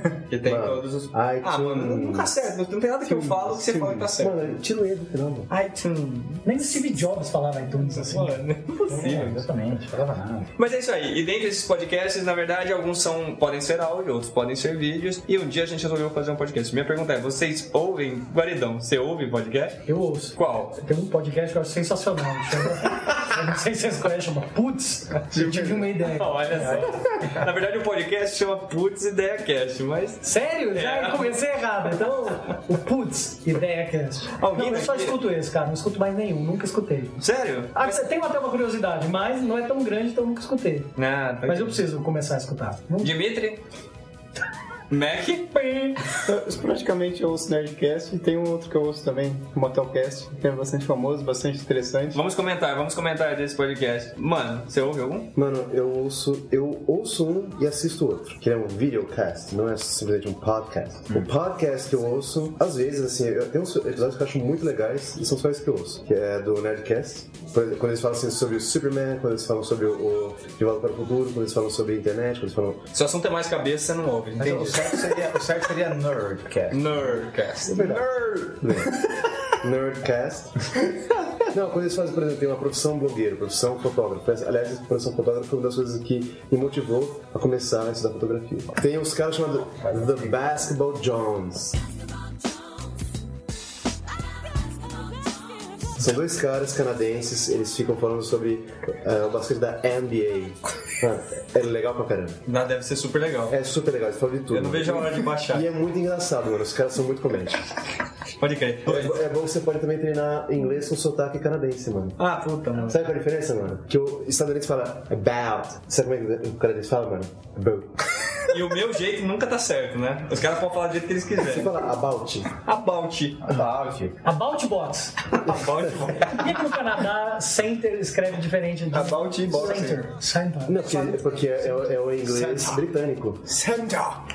Que tem Mano, todos os. iTunes. Ah, mano, nunca acerta. Não tem nada que eu falo que você fala que tá certo. Mano, tira o E do final, mano. iTunes. Nem o Steve Jobs falava iTunes assim. É, exatamente, falava nada. Mas é isso aí. E dentro desses podcasts, na verdade, alguns são podem ser áudio, outros podem ser vídeos. E um dia a gente resolveu fazer um podcast. Minha pergunta é: vocês ouvem? Guaridão, você ouve podcast? Eu ouço. Qual? Tem um podcast que eu acho sensacional. chama- Eu não sei se vocês conhecem, chama Putz. Eu tive uma ideia. Tipo Olha só. na verdade, o podcast chama Putz Ideia Cast, mas. Sério? Já É. comecei errado. Então, o Putz, ideia que é. Não, Alguém eu só daqui- escuto esse, cara. Não escuto mais nenhum. Nunca escutei. Sério? Ah, você tem até uma curiosidade, mas não é tão grande, então eu nunca escutei. Não, tá- Mas eu preciso começar a escutar. Não Dimitri? Mac? Eu- Então, eu praticamente eu ouço Nerdcast e tem um outro que eu ouço também, o Motelcast, que é bastante famoso, bastante interessante. Vamos comentar, vamos comentar desse podcast. Mano, você ouve algum? Mano, eu ouço, eu ouço um e assisto outro, que é um videocast, não é simplesmente um podcast. O podcast que eu ouço, às vezes, assim, eu tenho uns episódios que eu acho muito legais e são só esses que eu ouço, que é do Nerdcast. Por exemplo, Quando eles falam assim, sobre o Superman, quando eles falam sobre o De Volta para o Futuro, quando eles falam sobre a internet, quando eles falam. Se o assunto é mais cabeça, você não ouve, Mas o entende? certo seria, o certo seria Nerdcast. Nerdcast. Nerd. Nerdcast. Não, quando eles fazem, por exemplo, tem uma profissão blogueiro, profissão fotógrafo. Essa- Aliás, a profissão fotógrafo foi uma das coisas que me motivou a começar a estudar fotografia. Tem uns caras chamados The Basketball Jones. eh, São dois caras canadenses, eles ficam falando sobre ah, o basquete da NBA. Mano, é legal pra caramba. Não, deve ser super legal. É super legal, eles falam de tudo. Eu não vejo a hora de baixar. E é muito engraçado, mano. Os caras são muito comédia. Pode crer. É, bo- é bom que você pode também treinar inglês com sotaque canadense, mano. Ah, puta, mano. Sabe qual é a diferença, mano? Que o estadunidense fala about. Sabe como é que o canadense fala, mano? About. E o meu jeito nunca tá certo, né? Os caras podem falar do jeito que eles Você quiserem. fala about. About. Balde. About Box. About. Por que, que no Canadá Center escreve diferente de About e box. é. Center? Center. Não, porque, porque é, é o- é o inglês britânico.